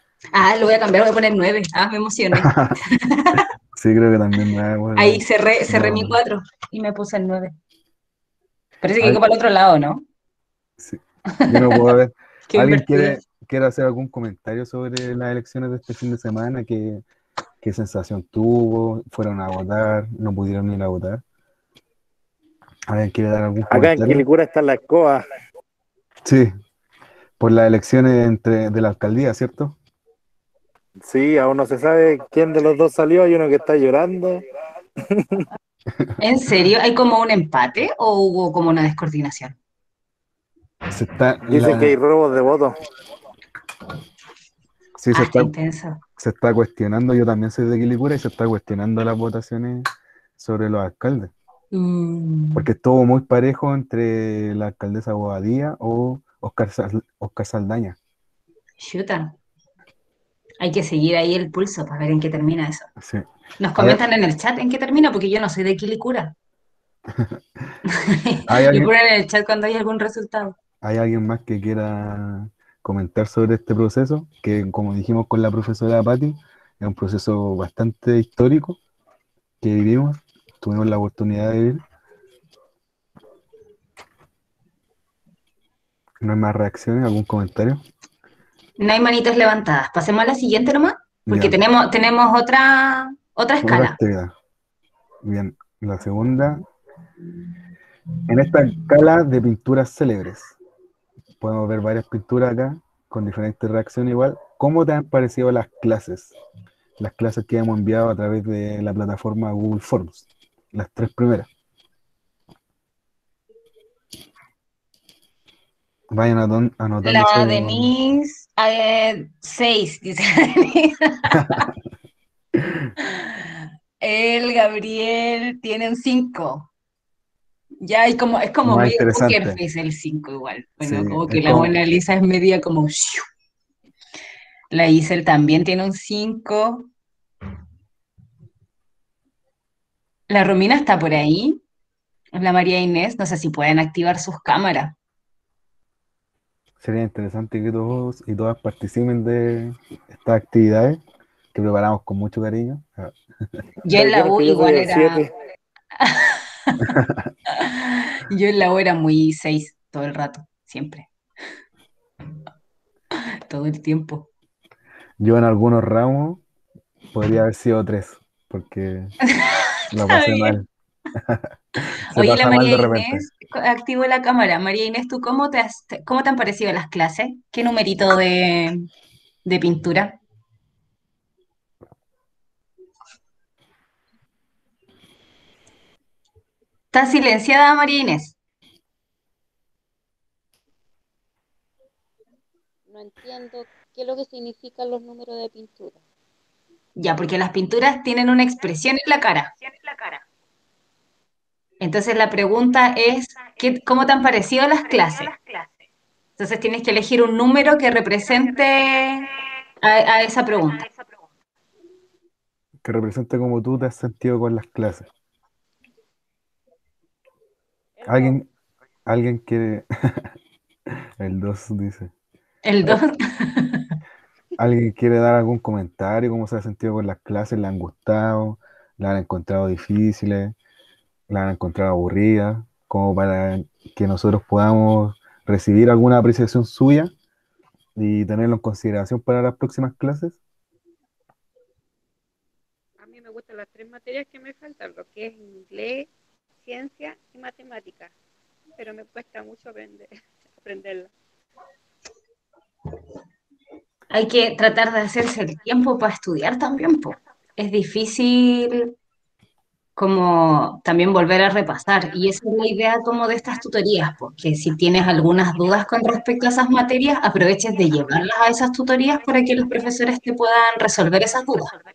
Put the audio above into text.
Ah, lo voy a cambiar, voy a poner 9. Ah, me emocioné. sí creo que también me hago- Ahí cerré, cerré mi No. 4 y me puse el 9. Parece que Ay. quedó para el otro lado, ¿no? sí. Yo no puedo ver. ¿Alguien quiere, quiere hacer algún comentario sobre las elecciones de este fin de semana? ¿Qué, qué sensación tuvo? ¿Fueron a votar? ¿No pudieron ir a votar? ¿Alguien quiere dar algún Acá en comentario? Quilicura está la escoba. Sí, por las elecciones entre, de la alcaldía, ¿cierto? Sí, aún no se sabe quién de los dos salió. Hay uno que está llorando. ¿En serio? ¿Hay como un empate o hubo como una descoordinación? Se está, Dice la- que hay robos de votos. sí, se Ah, está intenso. se está cuestionando, yo también soy de Quilicura y se está cuestionando las votaciones sobre los alcaldes, Mm. porque estuvo muy parejo entre la alcaldesa Bobadilla o Oscar, Sal- Oscar Saldaña. Chuta. Hay que seguir ahí el pulso para ver en qué termina eso. Sí. Nos comentan en el chat en qué termina, porque yo no soy de Quilicura. ¿Hay alguien, en el chat cuando hay algún resultado. ¿Hay alguien más que quiera comentar sobre este proceso? Que como dijimos con la profesora Patti, es un proceso bastante histórico que vivimos, tuvimos la oportunidad de vivir. ¿No hay más reacciones? ¿Algún comentario? No hay manitos levantadas. Pasemos a la siguiente nomás, porque tenemos, tenemos otra, otra escala. actividad. Bien, la segunda. En esta escala de pinturas célebres, podemos ver varias pinturas acá con diferentes reacciones igual. ¿Cómo te han parecido las clases? Las clases que hemos enviado a través de la plataforma Google Forms. Las tres primeras. Vayan anotando. La Denise, eh, seis, dice. El Gabriel tiene un 5. Ya, y como, es como medio poker face el 5 igual. Bueno, Sí, como que la como- Mona Lisa es media como... La Isel también tiene un 5. La Romina está por ahí. La María Inés, no sé si pueden activar sus cámaras. Sería interesante que todos y todas participen de estas actividades que preparamos con mucho cariño. Yo en la U igual el era... Yo en la U era muy seis todo el rato, siempre. Todo el tiempo. Yo en algunos ramos podría haber sido tres, porque lo Está pasé mal. Oye, la María. Inés, activo la cámara. María Inés, ¿tú cómo te, has- cómo te han parecido las clases? ¿Qué numerito de, de pintura? ¿Está silenciada María Inés? No entiendo qué es lo que significan los números de pintura. Ya, porque las pinturas tienen una expresión en la cara. Entonces la pregunta es, ¿qué- ¿cómo te han parecido las clases? Entonces tienes que elegir un número que represente a, a esa pregunta. Que represente como tú te has sentido con las clases. Alguien, alguien quiere. El 2 dice. El 2. ¿Alguien quiere dar algún comentario? ¿Cómo se ha sentido con las clases? ¿Le han gustado? ¿La han encontrado difíciles? ¿La han encontrado aburridas? Como para que nosotros podamos recibir alguna apreciación suya y tenerlo en consideración para las próximas clases. A mí me gustan las tres materias que me faltan, lo que es inglés, ciencia y matemáticas, pero me cuesta mucho aprender, aprenderlas. Hay que tratar de hacerse el tiempo para estudiar también, po. Es difícil como también volver a repasar. Y esa es la idea como de estas tutorías, porque si tienes algunas dudas con respecto a esas materias, aproveches de llevarlas a esas tutorías para que los profesores te puedan resolver esas dudas.